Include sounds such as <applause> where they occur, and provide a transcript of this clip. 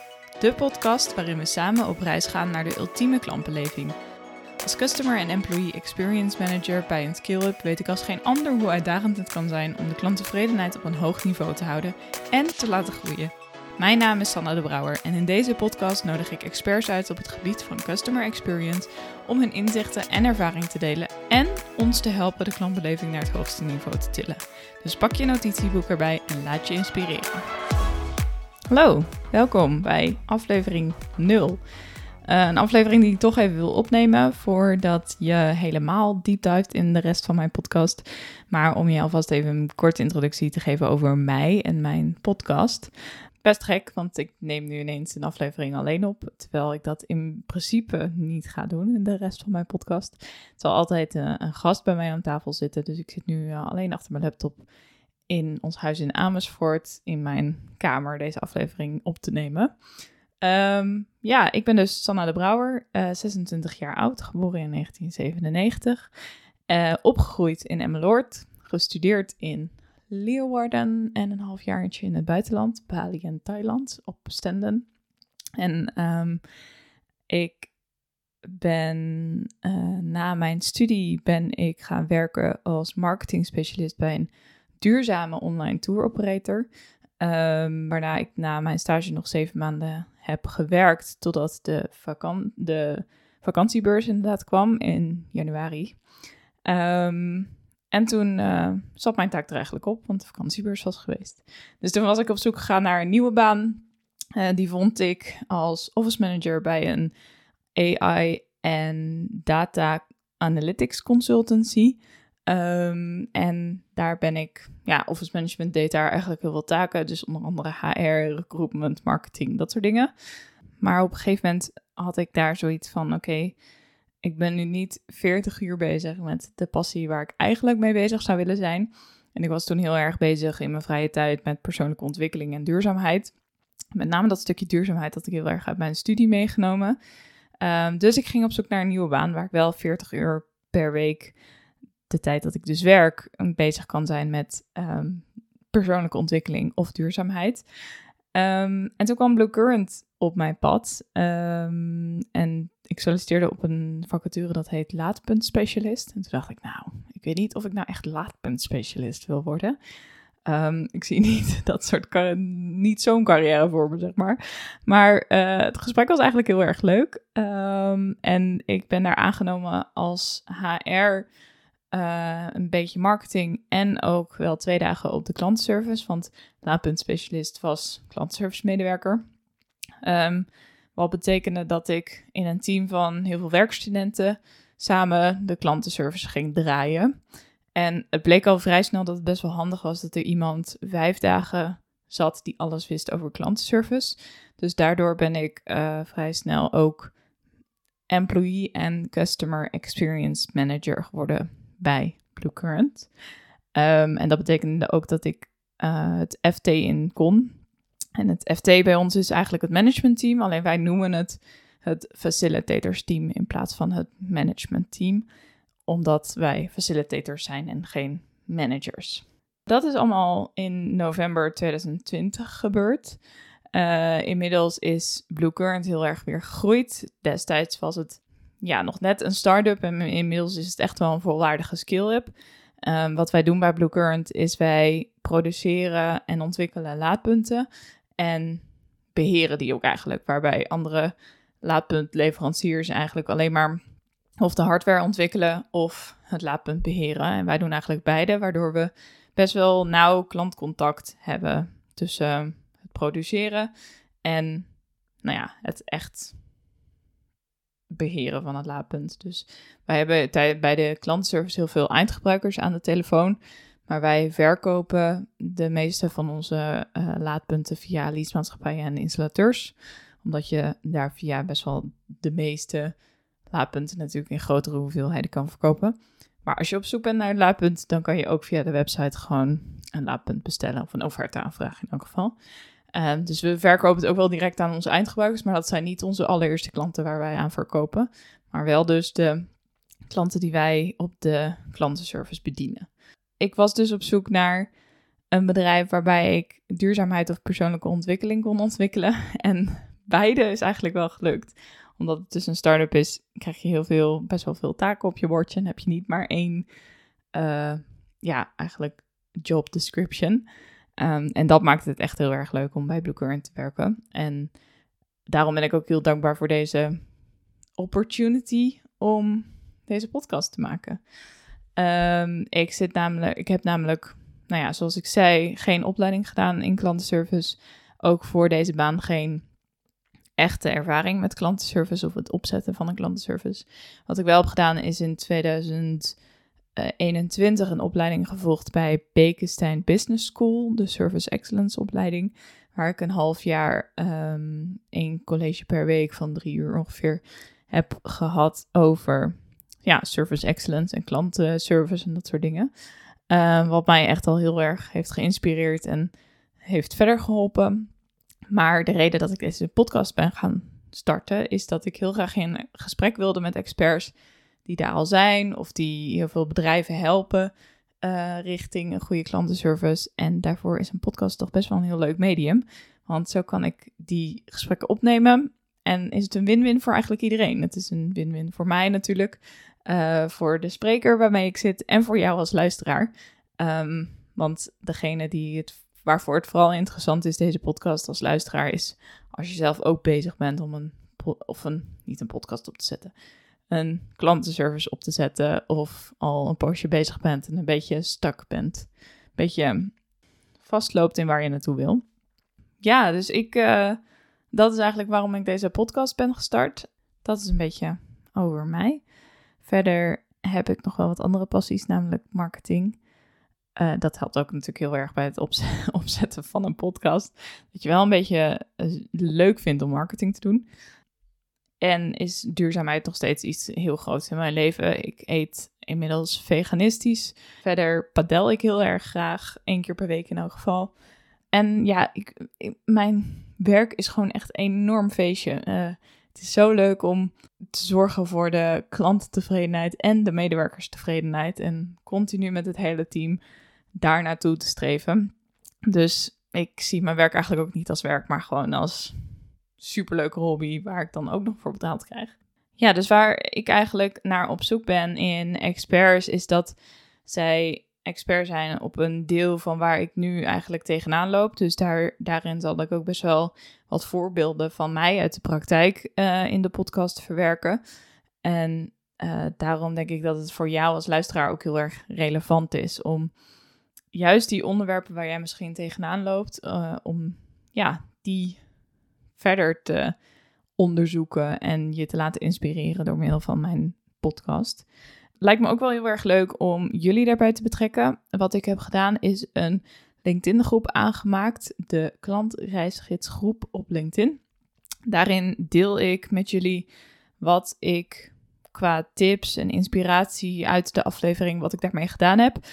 de podcast waarin we samen op reis gaan naar de ultieme klantbeleving. Als Customer en Employee Experience Manager bij een skill-up weet ik als geen ander hoe uitdagend het kan zijn om de klanttevredenheid op een hoog niveau te houden en te laten groeien. Mijn naam is Sanna de Brouwer en in deze podcast nodig ik experts uit op het gebied van Customer Experience om hun inzichten en ervaring te delen en ons te helpen de klantbeleving naar het hoogste niveau te tillen. Dus pak je notitieboek erbij en laat je inspireren. Hallo, welkom bij aflevering 0. Uh, een aflevering die ik toch even wil opnemen voordat je helemaal diep duikt in de rest van mijn podcast. Maar om je alvast even een korte introductie te geven over mij en mijn podcast. Best gek, want ik neem nu ineens een aflevering alleen op. Terwijl ik dat in principe niet ga doen in de rest van mijn podcast. Het zal altijd uh, een gast bij mij aan tafel zitten. Dus ik zit nu uh, alleen achter mijn laptop in ons huis in Amersfoort in mijn kamer deze aflevering op te nemen. Um, ja, ik ben dus Sanna de Brouwer, uh, 26 jaar oud, geboren in 1997. opgegroeid in Emmeloord, gestudeerd in Leeuwarden en een half jaartje in het buitenland, Bali en Thailand, op stenden. En um, ik ben uh, na mijn studie ben ik gaan werken als marketing specialist bij een duurzame online tour operator. Um, waarna ik na mijn stage nog zeven maanden heb gewerkt totdat de, de vakantiebeurs inderdaad kwam in januari. Um, en toen uh, zat mijn taak er eigenlijk op, want de vakantiebeurs was geweest. Dus toen was ik op zoek gegaan naar een nieuwe baan. Uh, die vond ik als office manager bij een AI en data analytics consultancy. Um, en daar ben ik, ja, office management deed daar eigenlijk heel veel taken. Dus onder andere HR, recruitment, marketing, dat soort dingen. Maar op een gegeven moment had ik daar zoiets van: oké, ik ben nu niet 40 uur bezig met de passie waar ik eigenlijk mee bezig zou willen zijn. En ik was toen heel erg bezig in mijn vrije tijd met persoonlijke ontwikkeling en duurzaamheid. Met name dat stukje duurzaamheid had ik heel erg uit mijn studie meegenomen. Um, dus ik ging op zoek naar een nieuwe baan waar ik wel 40 uur per week, de tijd dat ik dus werk, bezig kan zijn met um, persoonlijke ontwikkeling of duurzaamheid. Um, en toen kwam Blue Current op mijn pad. en ik solliciteerde op een vacature dat heet laadpuntspecialist. En toen dacht ik, nou, ik weet niet of ik nou echt laadpuntspecialist wil worden. Um, ik zie niet <laughs> dat soort, niet zo'n carrière voor me, zeg maar. Maar uh, het gesprek was eigenlijk heel erg leuk. Um, en ik ben daar aangenomen als HR, eh, een beetje marketing en ook wel twee dagen op de klantenservice. Want laadpuntspecialist was klantenservice medewerker. Um, wat betekende dat ik in een team van heel veel werkstudenten samen de klantenservice ging draaien. En het bleek al vrij snel dat het best wel handig was dat er iemand vijf dagen zat die alles wist over klantenservice. Dus daardoor ben ik uh, vrij snel ook employee en customer experience manager geworden bij Bluecurrent. Um, en dat betekende ook dat ik uh, het FT in kon. En het FT bij ons is eigenlijk het managementteam, alleen wij noemen het het facilitators team in plaats van het management team, omdat wij facilitators zijn en geen managers. Dat is allemaal in november 2020 gebeurd. Uh, inmiddels is Blue Current heel erg weer gegroeid. Destijds was het ja, nog net een start-up en inmiddels is het echt wel een volwaardige skill-up. Um, wat wij doen bij Blue Current is wij produceren en ontwikkelen laadpunten en beheren die ook eigenlijk. Waarbij andere laadpuntleveranciers eigenlijk alleen maar of de hardware ontwikkelen of het laadpunt beheren. En wij doen eigenlijk beide, waardoor we best wel nauw klantcontact hebben tussen het produceren en nou ja, het echt beheren van het laadpunt. Dus wij hebben bij de klantservice heel veel eindgebruikers aan de telefoon. Maar wij verkopen de meeste van onze uh, laadpunten via leasemaatschappijen en installateurs. Omdat je daar via best wel de meeste laadpunten natuurlijk in grotere hoeveelheden kan verkopen. Maar als je op zoek bent naar een laadpunt, dan kan je ook via de website gewoon een laadpunt bestellen. Of een offerte aanvragen in elk geval. Uh, dus we verkopen het ook wel direct aan onze eindgebruikers. Maar dat zijn niet onze allereerste klanten waar wij aan verkopen. Maar wel dus de klanten die wij op de klantenservice bedienen ik was dus op zoek naar een bedrijf waarbij ik duurzaamheid of persoonlijke ontwikkeling kon ontwikkelen. <laughs> En beide is eigenlijk wel gelukt. Omdat het dus een start-up is, krijg je heel veel, best wel veel taken op je bordje. En heb je niet maar één, uh, ja, eigenlijk job description. Um, en dat maakt het echt heel erg leuk om bij Blue Current te werken. En daarom ben ik ook heel dankbaar voor deze opportunity om deze podcast te maken. Um, ik zit namelijk, ik heb namelijk, nou ja, zoals ik zei, geen opleiding gedaan in klantenservice. Ook voor deze baan geen echte ervaring met klantenservice of het opzetten van een klantenservice. Wat ik wel heb gedaan is in 2021 een opleiding gevolgd bij Bekenstein Business School, de Service Excellence opleiding, waar ik een half jaar um, een college per week van drie uur ongeveer heb gehad over ja, service excellence en klantenservice en dat soort dingen. Uh, wat mij echt al heel erg heeft geïnspireerd en heeft verder geholpen. Maar de reden dat ik deze podcast ben gaan starten, is dat ik heel graag in gesprek wilde met experts die daar al zijn of die heel veel bedrijven helpen uh, richting een goede klantenservice. En daarvoor is een podcast toch best wel een heel leuk medium. Want zo kan ik die gesprekken opnemen. En is het een win-win voor eigenlijk iedereen. Het is een win-win voor mij natuurlijk, uh, voor de spreker waarmee ik zit en voor jou als luisteraar. Um, want degene die het waarvoor het vooral interessant is, deze podcast als luisteraar, is als je zelf ook bezig bent om een, of een, niet een podcast op te zetten, een klantenservice op te zetten, of al een poosje bezig bent en een beetje stak bent, een beetje vastloopt in waar je naartoe wil. Ja, dus ik, uh, dat is eigenlijk waarom ik deze podcast ben gestart. Dat is een beetje over mij. Verder heb ik nog wel wat andere passies, namelijk marketing. Uh, dat helpt ook natuurlijk heel erg bij het <laughs> opzetten van een podcast. Dat je wel een beetje uh, leuk vindt om marketing te doen. En is duurzaamheid nog steeds iets heel groots in mijn leven. Ik eet inmiddels veganistisch. Verder padel ik heel erg graag, één keer per week in elk geval. En ja, ik, mijn werk is gewoon echt een enorm feestje. Uh, het is zo leuk om te zorgen voor de klantentevredenheid en de medewerkerstevredenheid. En continu met het hele team daar naartoe te streven. Dus ik zie mijn werk eigenlijk ook niet als werk, maar gewoon als superleuke hobby waar ik dan ook nog voor betaald krijg. Ja, dus waar ik eigenlijk naar op zoek ben in experts is dat zij expert zijn op een deel van waar ik nu eigenlijk tegenaan loop. Dus daar, daarin zal ik ook best wel wat voorbeelden van mij uit de praktijk uh, in de podcast verwerken. En uh, daarom denk ik dat het voor jou als luisteraar ook heel erg relevant is om juist die onderwerpen waar jij misschien tegenaan loopt, uh, om ja, die verder te onderzoeken en je te laten inspireren door middel van mijn podcast. Lijkt me ook wel heel erg leuk om jullie daarbij te betrekken. Wat ik heb gedaan is een LinkedIn-groep aangemaakt, de klantreisgidsgroep op LinkedIn. Daarin deel ik met jullie wat ik qua tips en inspiratie uit de aflevering, wat ik daarmee gedaan heb.